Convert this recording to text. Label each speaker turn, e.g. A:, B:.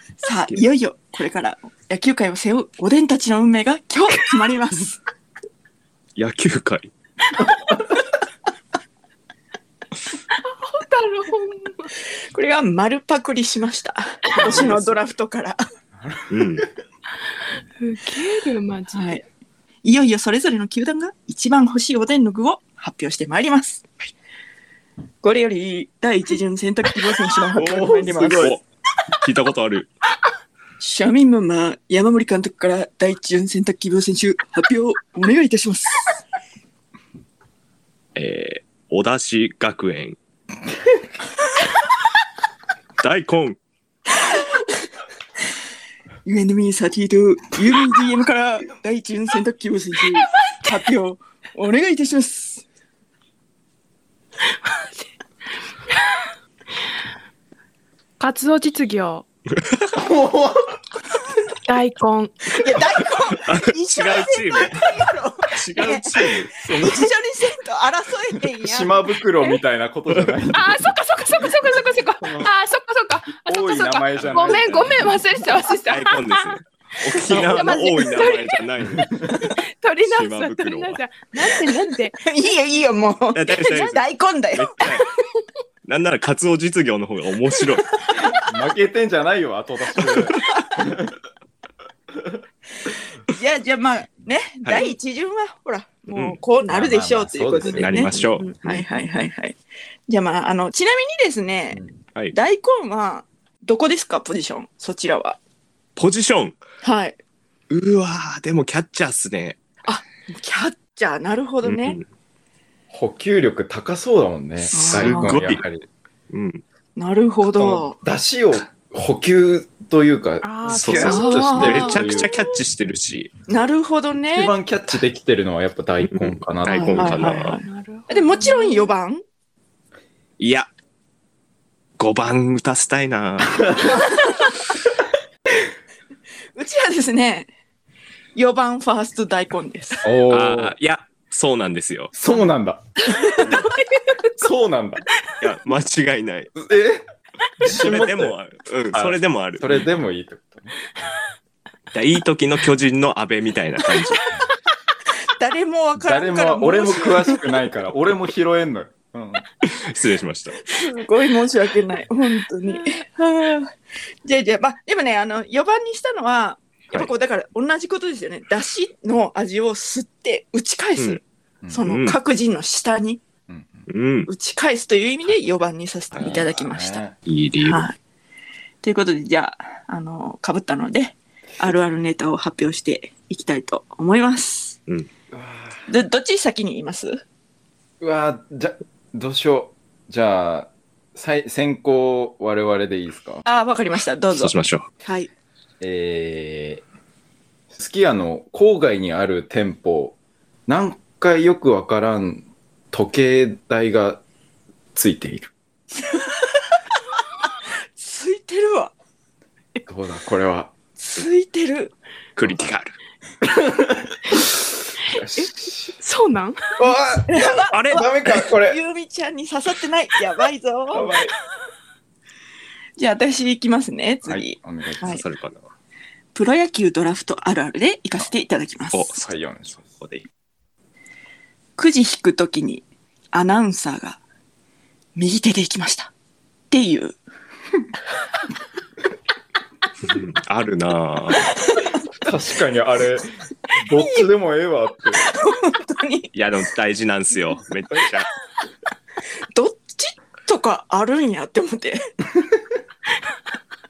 A: さあ、いよいよこれから野球界を背負うおでんたちの運命が今日決まります。
B: 野球界。
A: これは丸パクリしました。今年のドラフトから。
B: うん。
C: ウケるマジで、
A: はい。いよいよそれぞれの球団が一番欲しいおでんの具を発表してまいります。これより第一巡選択希望選手の発表に参ります。
B: お聞いたことある。
A: 庶民ママ山森監督から第一巡選択希望選手発表をお願いいたします。
B: えー、小田市 学園。大根。
A: UNME32 UBDM から第一巡選択希望選手発表お願いいたします。
C: 活動実業 大
A: いや、
C: 根
A: 大根一
B: 違
A: 緒に
B: うチーム。違うチーム。
A: 一緒にせんと争えてんや。
D: 島袋みたいなことじゃない。
C: あーそっかそっかそっかそっかそっかそっかあーそっかそっかあそっ
D: 多
C: か
D: い
C: そっ
D: 名
C: か
D: 前じゃない。
C: ごめんごめん忘れてた忘れてた
B: 大根ですね。沖縄の多い名前じゃない。
C: 取り直し
B: 島
C: た取
B: 袋
C: り
B: は
C: 直したなんでなんで
A: いいよいいよもう
B: や大丈夫です
A: 大根だよ。
B: なんならカツオ実業の方が面白い。
D: 負けてんじゃないよ、後出しで。
A: じゃあじゃあまあね、第一巡はほらもうこうなるでしょうということでね。
B: なりましょう。
A: うんはいはいはいはい。じゃあまああのちなみにですね、
B: うんはい
A: 大根はどこですかポジションそちらは。
B: ポジション。
A: はい。
B: うわーでもキャッチャーっすね。
A: キャッチャーなるほどね。
D: 補給力高そうだもんね。
B: す
A: ご
B: い
D: 大根やはり。
B: うん。うん。
A: なるほど。
D: 出汁を補給というか、
C: あー
B: そう
D: キャ
B: そう
D: ッチしてる
B: め
D: という
B: ちゃくちゃキャッチしてるし。
A: なるほど
D: 一
A: ね。
D: 番キャッチできてるのはやっぱ大根かな。
B: 大根か
A: はいはいは
B: な。
C: なるほど
A: でもちろん4番。
B: いや。5番打たせたいな。
A: うちはですね、4番ファースト大根です。
D: お
B: あ
D: お
B: ー。いや、そうなんですよ。
D: そうな んだ。そうなんだ。
B: いや、間違い ない。
D: え自
B: そ
D: 信持
B: れ
D: っ
B: で
D: て
B: もある。うん、それでもある。
D: それでもいいってことね。
B: だいい時の巨人の阿部みたいな感じ。
A: 誰もわから
D: 誰
A: んから
D: も、俺も
A: 申し訳
D: 詳しくないから、俺も拾えんのよ。うん。
B: 失礼しました。
A: すごい申し訳ない。本当 に。はあじゃあじゃあ、まあ、でもね、あの、4番にしたのは、やっぱこう、だから同じことですよね。だしの味を吸って打ち返す。
D: うん
A: そ
B: うん
A: の各人の下に
D: うん
B: うん。
A: 打ち返すという意味で4番にさせていただきました。。
B: いい理由。
A: はい。ということで、じゃあ、あの、かぶったので、あるあるネタを発表していきたいと思います。
D: うわ
A: ど、どっち先に言います
D: ーうわーじゃ、どうしよう。じゃあ、最先行我々でいいですか
A: ああ、わかりました。どう
B: そ
A: ぞ
B: うし。ましょう。
A: はい。
D: えー、すき家の郊外にある店舗、何回よくわからん時計台がついている。
A: ついてるわ。
D: どうだ、これは。
A: ついてる。
B: クリティカル。
D: よし。
C: そうなん
D: あ
B: あれ
D: ダメか、これ。
A: ゆうみちゃんに刺さってない。やばい
D: や
A: ぞ。
D: ばい。
A: じゃあ、私行きますね。次。
D: はい、お願いしま
A: は
B: 刺
A: い
D: す。
B: さるかな。
A: プロ野球ドラフトあるあるで行かせていただきます。
B: お
D: はい、お願いします。
B: ここでいい。
A: くじ引くときにアナウンサーが右手で行きました。っていう。
B: うんあるなぁ。
D: 確かにあれ、どっちでもええわって。
A: 本当 に、
B: いや、でも大事なんすよ。めっちゃ。
A: どっちとかあるんやって思って。